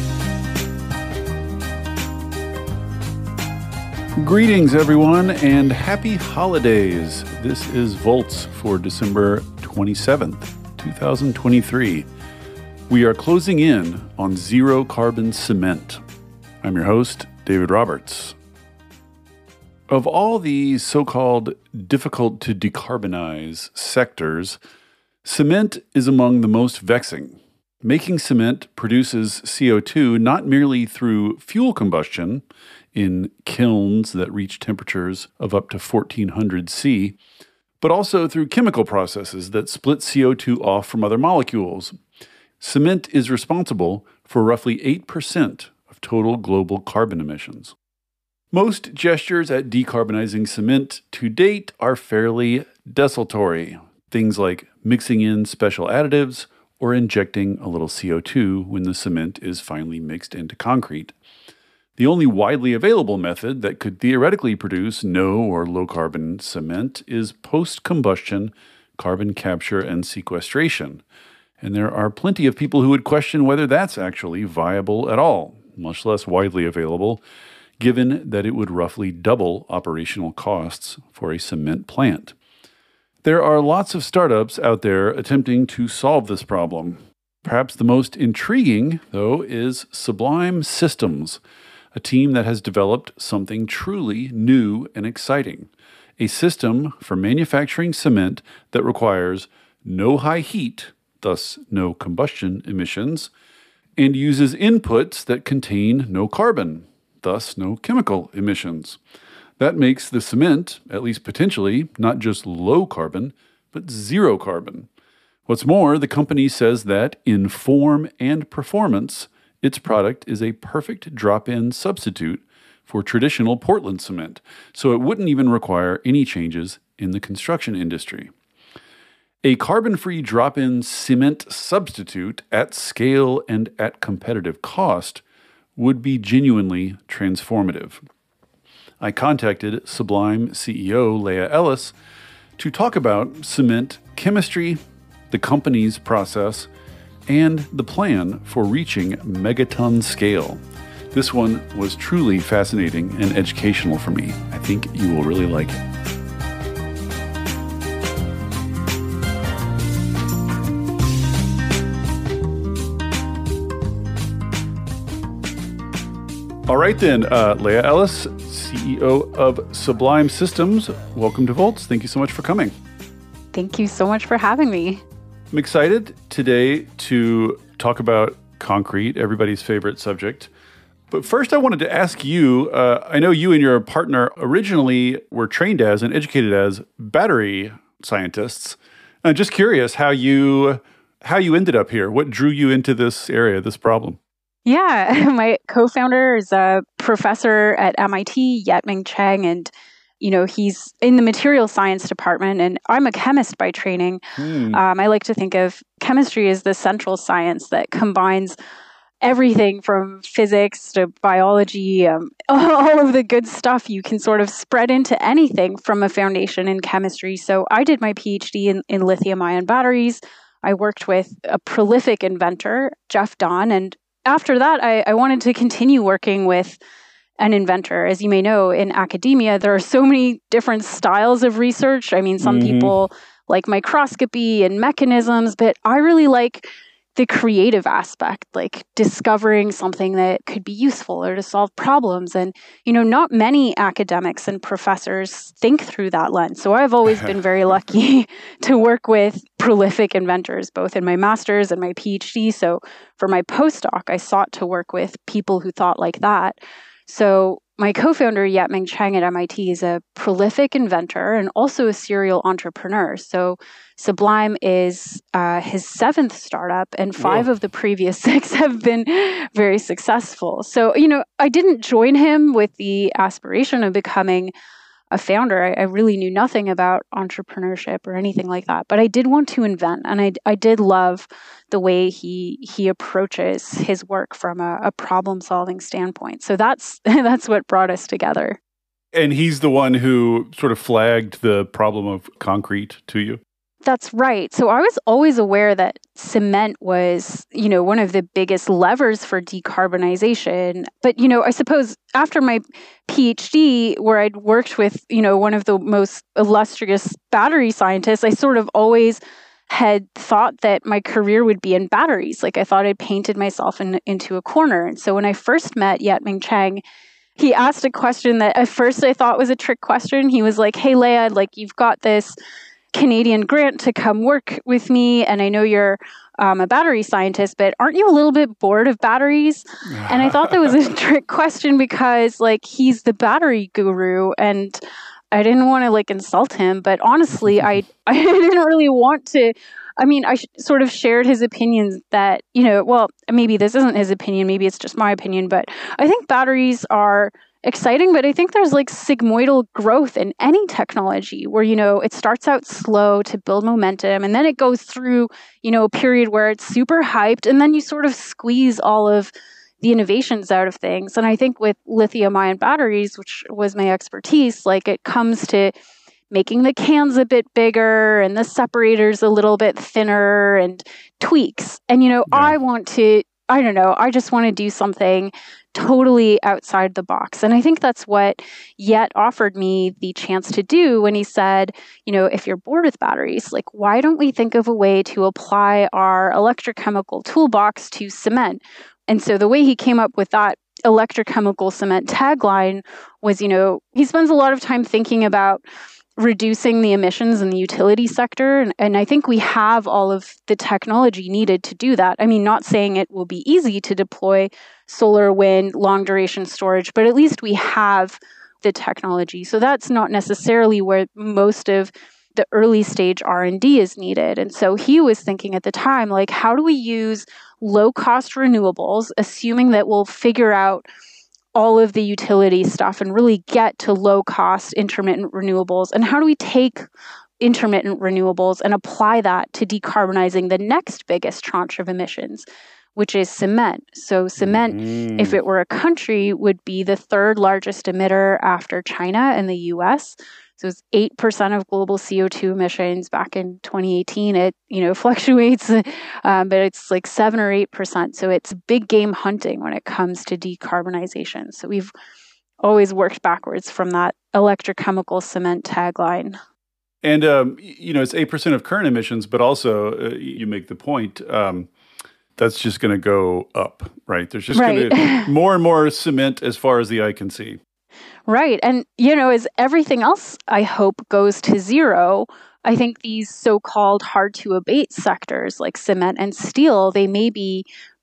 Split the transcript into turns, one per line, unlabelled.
Greetings, everyone, and happy holidays. This is Volts for December 27th, 2023. We are closing in on zero carbon cement. I'm your host, David Roberts. Of all the so called difficult to decarbonize sectors, cement is among the most vexing. Making cement produces CO2 not merely through fuel combustion in kilns that reach temperatures of up to 1400 C, but also through chemical processes that split CO2 off from other molecules. Cement is responsible for roughly 8% of total global carbon emissions. Most gestures at decarbonizing cement to date are fairly desultory. Things like mixing in special additives or injecting a little CO2 when the cement is finally mixed into concrete. The only widely available method that could theoretically produce no or low carbon cement is post combustion carbon capture and sequestration. And there are plenty of people who would question whether that's actually viable at all, much less widely available, given that it would roughly double operational costs for a cement plant. There are lots of startups out there attempting to solve this problem. Perhaps the most intriguing, though, is Sublime Systems a team that has developed something truly new and exciting a system for manufacturing cement that requires no high heat, thus no combustion emissions, and uses inputs that contain no carbon, thus no chemical emissions. That makes the cement, at least potentially, not just low carbon, but zero carbon. What's more, the company says that in form and performance, its product is a perfect drop in substitute for traditional Portland cement, so it wouldn't even require any changes in the construction industry. A carbon free drop in cement substitute at scale and at competitive cost would be genuinely transformative. I contacted Sublime CEO Leah Ellis to talk about cement chemistry, the company's process, and the plan for reaching megaton scale. This one was truly fascinating and educational for me. I think you will really like it. All right, then, uh, Leah Ellis, CEO of Sublime Systems, welcome to Volts. Thank you so much for coming.
Thank you so much for having me.
I'm excited today to talk about concrete, everybody's favorite subject. But first, I wanted to ask you uh, I know you and your partner originally were trained as and educated as battery scientists. I'm just curious how you how you ended up here. What drew you into this area, this problem?
Yeah, my co-founder is a professor at MIT, Yet-Ming Chiang, and you know he's in the material science department, and I'm a chemist by training. Hmm. Um, I like to think of chemistry as the central science that combines everything from physics to biology, um, all of the good stuff you can sort of spread into anything from a foundation in chemistry. So I did my PhD in, in lithium ion batteries. I worked with a prolific inventor, Jeff Dahn, and after that, I, I wanted to continue working with an inventor. As you may know, in academia, there are so many different styles of research. I mean, some mm-hmm. people like microscopy and mechanisms, but I really like the creative aspect, like discovering something that could be useful or to solve problems. And, you know, not many academics and professors think through that lens. So I've always been very lucky to work with prolific inventors, both in my master's and my PhD. So for my postdoc, I sought to work with people who thought like that. So my co-founder Yet-Ming Chiang at MIT is a prolific inventor and also a serial entrepreneur. So Sublime is uh, his seventh startup, and five Whoa. of the previous six have been very successful. So you know, I didn't join him with the aspiration of becoming a founder. I, I, really knew nothing about entrepreneurship or anything like that, but I did want to invent, and I I did love the way he he approaches his work from a, a problem solving standpoint. So that's that's what brought us together.
And he's the one who sort of flagged the problem of concrete to you.
That's right. So I was always aware that cement was, you know, one of the biggest levers for decarbonization. But, you know, I suppose after my PhD, where I'd worked with, you know, one of the most illustrious battery scientists, I sort of always had thought that my career would be in batteries. Like I thought I'd painted myself in, into a corner. And so when I first met Yet-Ming Chiang, he asked a question that at first I thought was a trick question. He was like, Hey, Leah, like you've got this Canadian grant to come work with me. And I know you're um, a battery scientist, but aren't you a little bit bored of batteries? and I thought that was a trick question because, like, he's the battery guru. And I didn't want to like insult him, but honestly, I I didn't really want to. I mean, I sort of shared his opinions that you know, well, maybe this isn't his opinion, maybe it's just my opinion, but I think batteries are exciting, but I think there's like sigmoidal growth in any technology where, you know, it starts out slow to build momentum and then it goes through, you know, a period where it's super hyped and then you sort of squeeze all of the innovations out of things. And I think with lithium ion batteries, which was my expertise, like it comes to making the cans a bit bigger and the separators a little bit thinner and tweaks. And, you know, yeah. I want to, I don't know, I just want to do something totally outside the box. And I think that's what Yet offered me the chance to do when he said, you know, if you're bored with batteries, like, why don't we think of a way to apply our electrochemical toolbox to cement? And so the way he came up with that electrochemical cement tagline was, you know, he spends a lot of time thinking about reducing the emissions in the utility sector. And, and, I think we have all of the technology needed to do that. I mean, not saying it will be easy to deploy solar, wind, long duration storage, but at least we have the technology. So that's not necessarily where most of the early stage R&D is needed. And so he was thinking at the time like how do we use low cost renewables assuming that we'll figure out all of the utility stuff and really get to low cost intermittent renewables? And how do we take intermittent renewables and apply that to decarbonizing the next biggest tranche of emissions? Which is cement. So, cement, mm. if it were a country, would be the third largest emitter after China and the US. So it's eight percent of global CO two emissions back in 2018. It you know fluctuates, um, but it's like seven or eight percent. So it's big game hunting when it comes to decarbonization. So we've always worked backwards from that electrochemical cement tagline.
And um, you know it's eight percent of current emissions, but also uh, you make the point. Um, that's just going to go up, right? There's just right. going to more and more cement as far as the eye can see.
Right. And, you know, as everything else, I hope, goes to zero, I think these so called hard to abate sectors like cement and steel, they may be